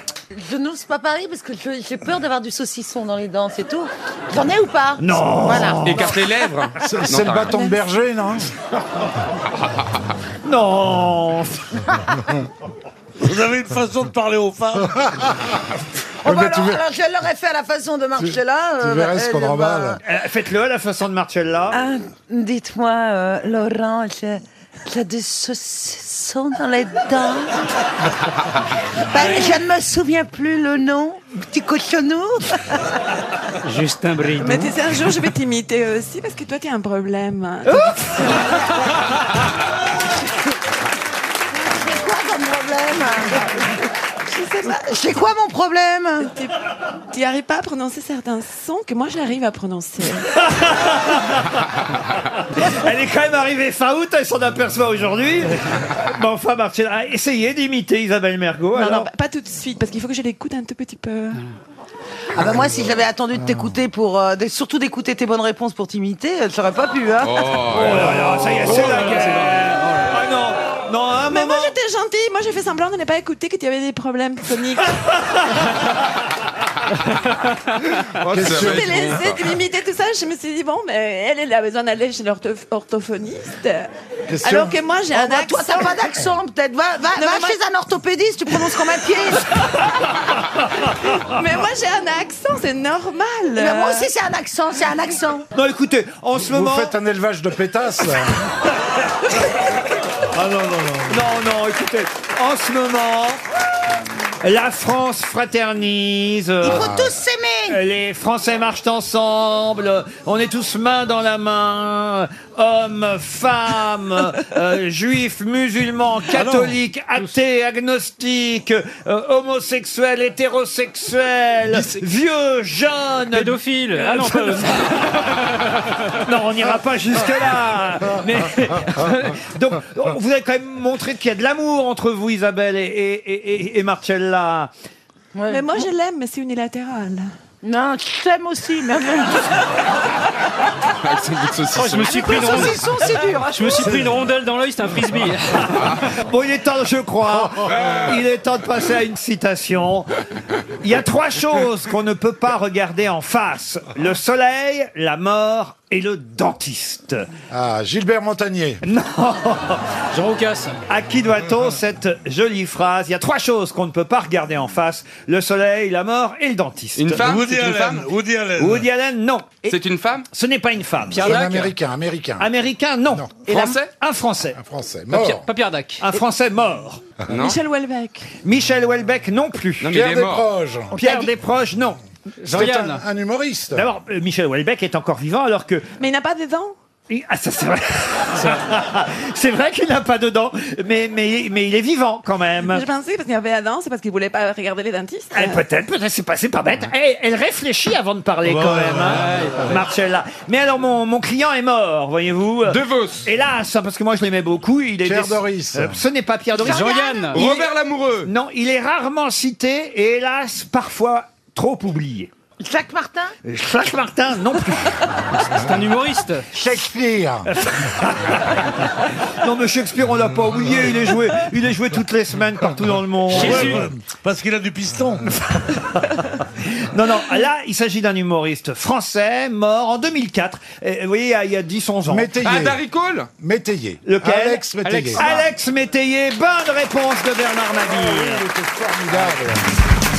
Je n'ose pas parler parce que je- j'ai peur d'avoir du saucisson dans les dents, c'est tout. J'en ai ou pas Non. Voilà. Oh. Écarte les lèvres. C'est Non, c'est le t'as bâton de berger, non Non Vous avez une façon de parler aux femmes. Oh, bah Ah, Mais tu alors, verras- alors, je l'aurais fait à la façon de Marcella. tu euh, verras ce elle, qu'on bah, remballe. Euh, Faites-le à la façon de Marcella. Ah, dites-moi, euh, Laurent, j'ai, j'ai du saucisson dans les dents. Ben, je ne me souviens plus le nom. Petit cochonou. Justin Bridon. Mais tu sais, un jour, je vais t'imiter aussi parce que toi, tu as un problème. C'est quoi ton problème C'est quoi mon problème Tu n'arrives pas à prononcer certains sons que moi, j'arrive à prononcer. Elle est quand même arrivée fin août, elle s'en aperçoit aujourd'hui. Bon, enfin, Marcella, ah, essayez d'imiter Isabelle Mergot. Non, alors. non, pas tout de suite parce qu'il faut que je l'écoute un tout petit peu. Ah bah moi, si j'avais attendu de t'écouter pour... euh, de- surtout d'écouter tes bonnes réponses pour t'imiter, euh, j'aurais pas pu, hein Oh là là, ça y est, c'est la guerre. Ah non, non, à un Mais moment. moi, j'étais gentille. Moi, j'ai fait semblant de ne pas écouter que tu avais des problèmes phoniques. Je t'ai laissé tu m'imitais tout ça. Je me suis dit, bon, mais elle, elle a besoin d'aller chez l'orthophoniste. Alors que moi, j'ai Ah un bah, toi, accent. t'as pas d'accent, peut-être. Va, va, Non, va mais moi- chez un orthopédiste, tu prononces comme un pied. Mais moi, j'ai un accent, c'est normal. Mais moi aussi, c'est un accent, c'est un accent. Non, écoutez, en ce Vous moment. faites un élevage de pétasses. là. Ah, Non, Oh non, écoutez, en ce moment. La France fraternise. euh, Il faut tous s'aimer. Les Français marchent ensemble, on est tous main dans la main, hommes, femmes, euh, juifs, musulmans, Ah catholiques, athées, agnostiques, euh, homosexuels, hétérosexuels, vieux, jeunes. Pédophile. Ah non, pas- Non, on n'ira pas jusque-là. Mais... Donc, vous avez quand même montré qu'il y a de l'amour entre vous, Isabelle et, et, et- et Marcella. Mais moi, je l'aime, mais c'est unilatéral. Non, je t'aime aussi. Mais... Ah, Oh, je me suis pris une ronde- Saucisson, Ah, c'est dur. hein. je me suis pris une rondelle dans l'œil, c'est un frisbee. Bon, il est temps, je crois. Il est temps de passer à une citation. Il y a trois choses qu'on ne peut pas regarder en face. Le soleil, la mort et le dentiste. Ah, Gilbert Montagnier. Jean Roucas. À qui doit-on cette jolie phrase Il y a trois choses qu'on ne peut pas regarder en face. Le soleil, la mort et le dentiste. Une femme Woody C'est une Allen. femme Woody Allen. Woody Allen, non. Et C'est une femme ce n'est pas une femme. Pierre Un Dac. américain, américain. Américain, non. Non. Français Un Français. Un français. Pas Pierre- Mort. Pas Pierre Dac. Un Français mort. Non. Michel Houellebecq. Michel Houellebecq, non plus. Non, mais il Pierre est mort. Desproges. Pierre Desproges, non. C'est un, Jean-Yann. un humoriste. D'abord, euh, Michel Houellebecq est encore vivant alors que Mais il n'a pas de dents. Il- Ah, ça, c'est vrai. c'est vrai qu'il n'a pas de dents, mais, mais, mais il est vivant quand même. Je pensais parce qu'il y avait la dent, c'est parce qu'il voulait pas regarder les dentistes. Eh, peut-être, peut-être, c'est passé par bête. Eh, elle réfléchit avant de parler quand même, hein, Marcella. Mais alors, mon, mon client est mort, voyez-vous. De Vos. Hélas, hein, parce que moi je l'aimais beaucoup. Il est Pierre déc- Doris. Euh, ce n'est pas Pierre Doris. Jean-Yann. Il- Robert Lamoureux. Non, il est rarement cité et hélas, parfois trop oublié. Jacques Martin Jacques Martin, non plus. C'est un humoriste. Shakespeare. Non, mais Shakespeare, on l'a pas oublié. Il est joué, il est joué toutes les semaines partout dans le monde. Jésus. Parce qu'il a du piston. Non, non, là, il s'agit d'un humoriste français mort en 2004. Et, vous voyez, il y a- il y a 10-11 ans. Métayer. Ah, Darry Cole Métayer. Lequel Alex Métayer. Alex Métayer, bonne réponse de Bernard Mabille. Formidable.